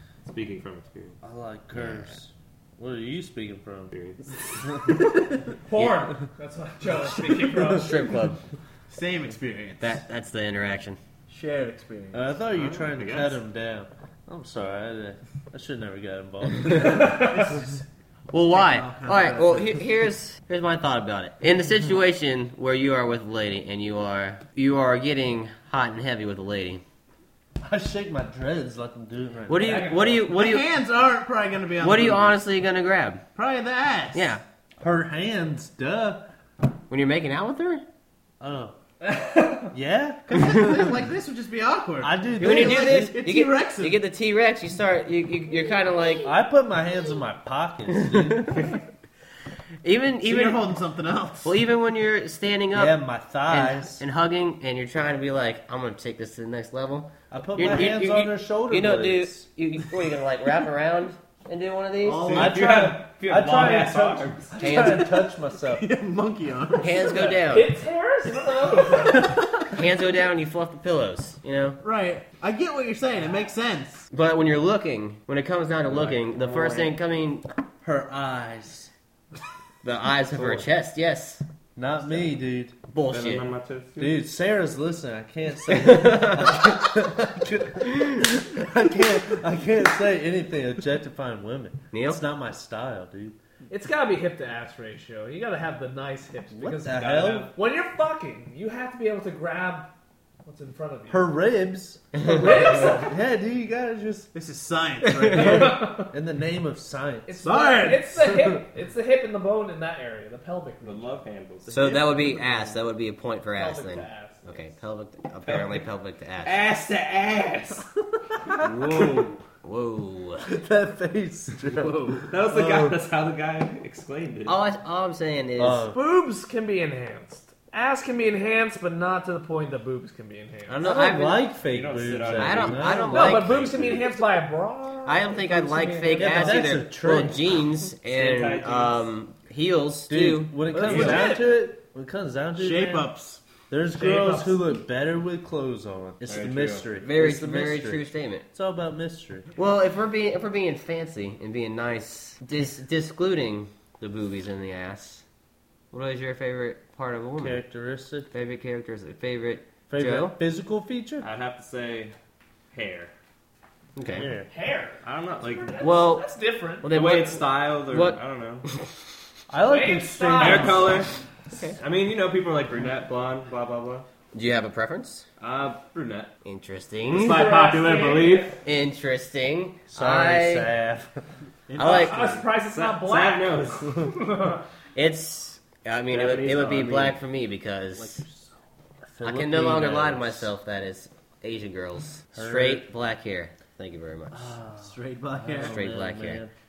Speaking from experience. I like curves. What are you speaking from? Experience. Porn. That's what Joe was speaking from. Strip club. Same experience. That that's the interaction. Shared experience. Uh, I thought you were Oh, trying I to guess. cut him down. I'm sorry. I, I should never got involved. Well, why? All right. Well, he- here's here's my thought about it. In the situation where you are with a lady and you are you are getting hot and heavy with a lady, I shake my dreads like I'm doing right what do now. you what do you what do My you hands aren't probably going to be on what the are you boobies. honestly gonna grab? Probably the ass. Yeah, Her hands, duh. when you're making out with her. Oh. yeah? like this would just be awkward. I do When you this. do this, It's you get, T-Rex. you get the T Rex. You start. You, you you're kind of like I put my hands in my pockets, dude. even Even you're even holding something else. well even when you're standing up yeah, my and, thighs. and hugging and you're trying to be like I'm gonna take this to the next level. I put You- my you- hands you- on you- her shoulder You don't do. blades. You, you, what, are you gonna like wrap around and do one of these? I If you try- have- if you have I try long and ass touch- arms. I try to touch myself. monkey on. Hands go down. It tears. What are those? Hands go down, you fluff the pillows, you know? Right. I get what you're saying. It makes sense. But when you're looking, when it comes down to looking, the first thing coming, Her eyes. the eyes of her chest, yes. Not me, dude. Better Bullshit. than my tits. Dude, Sarah's listening. I can't say. I can't. I can't say anything objectifying women. Neil? It's not my style, dude. It's gotta be hip to ass ratio. You gotta have the nice hips What because the you gotta hell? have- when you're fucking, you have to be able to grab what's in front of you. Her ribs. ribs. Yeah, dude. You gotta just This is science right here. in the name of science. It's Science. The, it's the hip. It's the hip and the bone in that area, the pelvic. The love handles. So that would be ass. That would be a point for ass pelvic then. to ass. Okay, pelvic, apparently pelvic to ass. ass to ass. Whoa. Whoa. that face. Joe. That was the guy. Oh. That's how the guy exclaimed it. All, I, all I'm saying is, Uh, Boobs can be enhanced. Ass can be enhanced, but not to the point that boobs can be enhanced. I don't I know, don't I've been, like fake You don't boobs. sit on it. I I don't- think. I don't No, like- but boobs can be enhanced by a bra. I don't think I'd Boobs like can be fake enhanced- but ass that's a either. Well, trick. jeans tight and jeans. um, heels too. Dude, when it Well, comes that's down legit. to it, when it comes down to it, Shape man, ups. There's Shape girls ups. who look better with clothes on. It's Very the true. mystery. Very, it's the very mystery. true statement. It's all about mystery. Well, if we're being if we're being fancy and being nice, dis discluding the boobies and the ass. What is your favorite part of a woman? Characteristic, Favorite characters, favorite. favorite Joe? physical feature. I'd have to say hair. Okay. Yeah. Hair. I don't know, like Well, That's different. well the then way what, it's styled, or what- I don't know, I like Wait, extreme. stop. hair Hair color. color. I mean, you know, people are like brunette, blonde, blah blah blah. do you have a preference? Uh, brunette. It's Interesting. by popular belief. Interesting. Sorry, I, Saf. I like I'm surprised it's not Zach black. knows. it's. I mean, it would, it would be Japanese, uh, black for me because I can no longer lie to myself. That is Asian girls, straight black hair. Thank you very much. Ah. Straight black hair. Straight black hair.